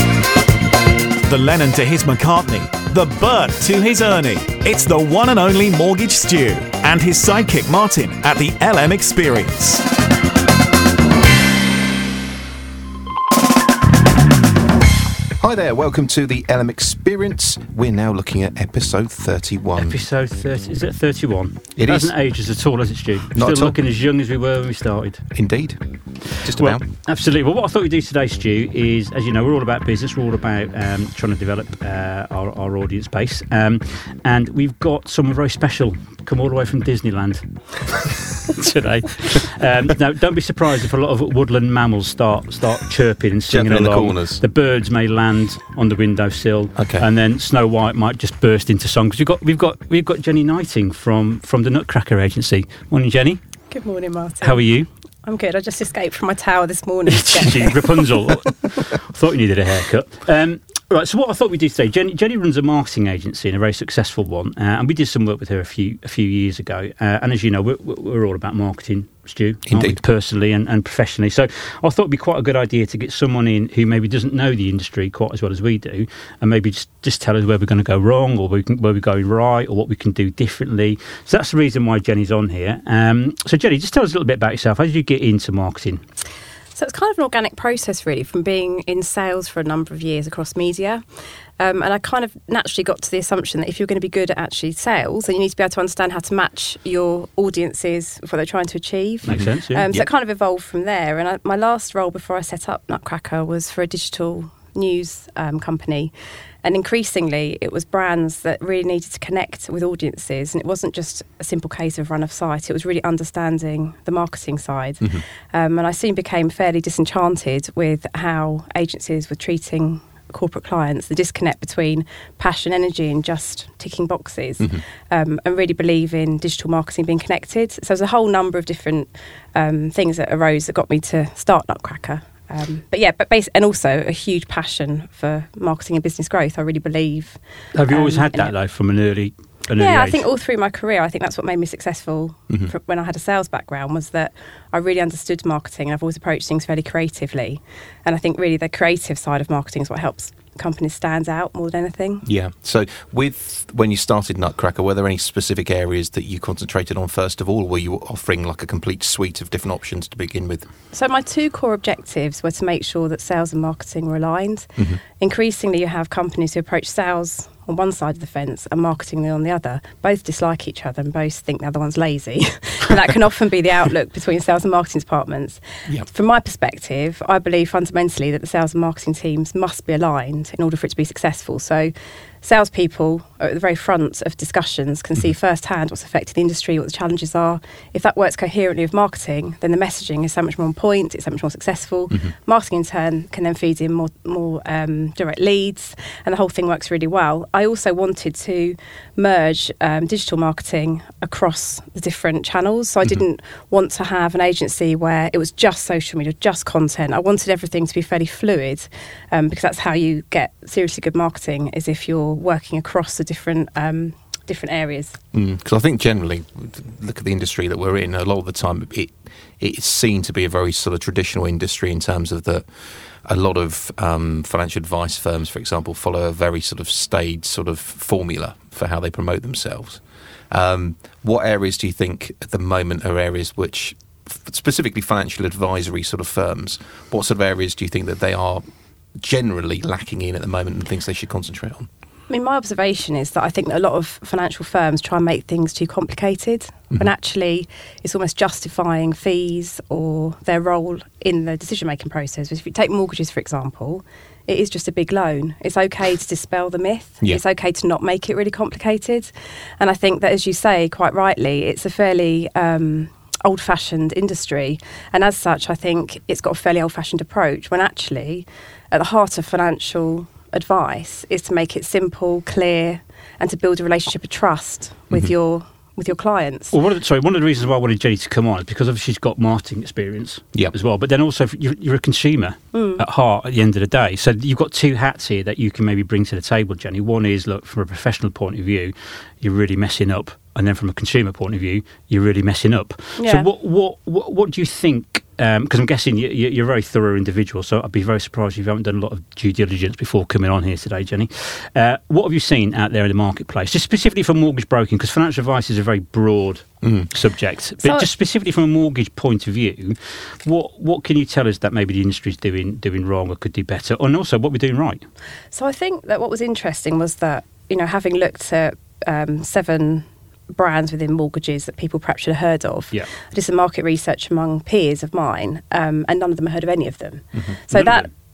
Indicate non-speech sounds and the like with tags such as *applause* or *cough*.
The Lennon to his McCartney, the Bert to his Ernie. It's the one and only Mortgage Stu and his sidekick Martin at the LM Experience. Hi there, welcome to the LM Experience. We're now looking at episode 31. Episode 30, is it 31? It is. aged at all, has it, Stu? Not Still at all. looking as young as we were when we started. Indeed. Just Well, about. absolutely. Well, what I thought we'd do today, Stu, is, as you know, we're all about business. We're all about um, trying to develop uh, our, our audience base. Um, and we've got someone very special come all the way from Disneyland *laughs* today. Um, now, don't be surprised if a lot of woodland mammals start start chirping and singing in the along. corners. The birds may land on the windowsill, Okay. and then Snow White might just burst into song. Because we've got we've got we've got Jenny Knighting from from the Nutcracker Agency. Morning, Jenny. Good morning, Martin. How are you? I'm good. I just escaped from my tower this morning. to *laughs* get Gee, here. Rapunzel. *laughs* thought you needed a haircut. Um, right. So what I thought we'd do today, Jenny, Jenny runs a marketing agency and a very successful one, uh, and we did some work with her a few a few years ago. Uh, and as you know, we're, we're we're all about marketing, Stu, Indeed. personally and, and professionally. So I thought it'd be quite a good idea to get someone in who maybe doesn't know the industry quite as well as we do, and maybe just, just tell us where we're going to go wrong, or we can, where we're going right, or what we can do differently. So that's the reason why Jenny's on here. Um, so Jenny, just tell us a little bit about yourself. How did you get into marketing? So it's kind of an organic process, really, from being in sales for a number of years across media. Um, and I kind of naturally got to the assumption that if you're going to be good at actually sales, then you need to be able to understand how to match your audiences with what they're trying to achieve. Makes sense. Yeah. Um, so it kind of evolved from there. And I, my last role before I set up Nutcracker was for a digital news um, company. And increasingly, it was brands that really needed to connect with audiences. And it wasn't just a simple case of run of sight, it was really understanding the marketing side. Um, and I soon became fairly disenchanted with how agencies were treating corporate clients, the disconnect between passion, energy, and just ticking boxes, um, and really believe in digital marketing being connected. So there's a whole number of different um, things that arose that got me to start Nutcracker. Um, but yeah, but bas- and also a huge passion for marketing and business growth. I really believe. Have you always um, had that though from an early, an Yeah, early I think all through my career, I think that's what made me successful fr- when I had a sales background was that I really understood marketing and I've always approached things fairly creatively. And I think really the creative side of marketing is what helps companies stands out more than anything. Yeah. So, with when you started Nutcracker, were there any specific areas that you concentrated on first of all? Or were you offering like a complete suite of different options to begin with? So my two core objectives were to make sure that sales and marketing were aligned. Mm-hmm. Increasingly, you have companies who approach sales on one side of the fence and marketing on the other. Both dislike each other and both think the other one's lazy. *laughs* and that can often be the outlook between sales and marketing departments. Yeah. From my perspective, I believe fundamentally that the sales and marketing teams must be aligned in order for it to be successful. So salespeople are at the very front of discussions can see firsthand what's affecting the industry, what the challenges are. If that works coherently with marketing, then the messaging is so much more on point, it's so much more successful. Marketing in turn can then feed in more, more um, direct leads, and the whole thing works really well. I also wanted to merge um, digital marketing across the different channels. So I didn't want to have an agency where it was just social media, just content. I wanted everything to be fairly fluid um, because that's how you get seriously good marketing is if you're working across the different um, different areas. Because I think generally, look at the industry that we're in. A lot of the time, it it's seen to be a very sort of traditional industry in terms of the. A lot of um, financial advice firms, for example, follow a very sort of staid sort of formula for how they promote themselves. Um, what areas do you think at the moment are areas which, specifically financial advisory sort of firms, what sort of areas do you think that they are generally lacking in at the moment and things they should concentrate on? I mean, my observation is that I think that a lot of financial firms try and make things too complicated when actually it's almost justifying fees or their role in the decision making process. If you take mortgages, for example, it is just a big loan. It's okay to dispel the myth. Yeah. It's okay to not make it really complicated. And I think that, as you say quite rightly, it's a fairly um, old fashioned industry. And as such, I think it's got a fairly old fashioned approach when actually, at the heart of financial advice is to make it simple, clear, and to build a relationship of trust with your with your clients. Well, one of the, sorry, one of the reasons why I wanted Jenny to come on is because obviously she's got marketing experience Yep. as well. But then also you're, you're a consumer Hmm. at heart at the end of the day. So you've got two hats here that you can maybe bring to the table, Jenny. One is look from a professional point of view, you're really messing up, and then from a consumer point of view, you're really messing up. So what what what, what do you think? Because I'm guessing you, you're a very thorough individual, so I'd be very surprised if you haven't done a lot of due diligence before coming on here today, Jenny. Uh, what have you seen out there in the marketplace, just specifically for mortgage broking? Because financial advice is a very broad subject, but So- just specifically from a mortgage point of view, what what can you tell us that maybe the industry's doing doing wrong or could do better, and also what we're doing right? So I think that what was interesting was that, you know, having looked at um, seven brands within mortgages that people perhaps should have heard of, Yeah. I did some market research among peers of mine, um, and none of them had heard of any of them. So Mm-hmm. None of that, them?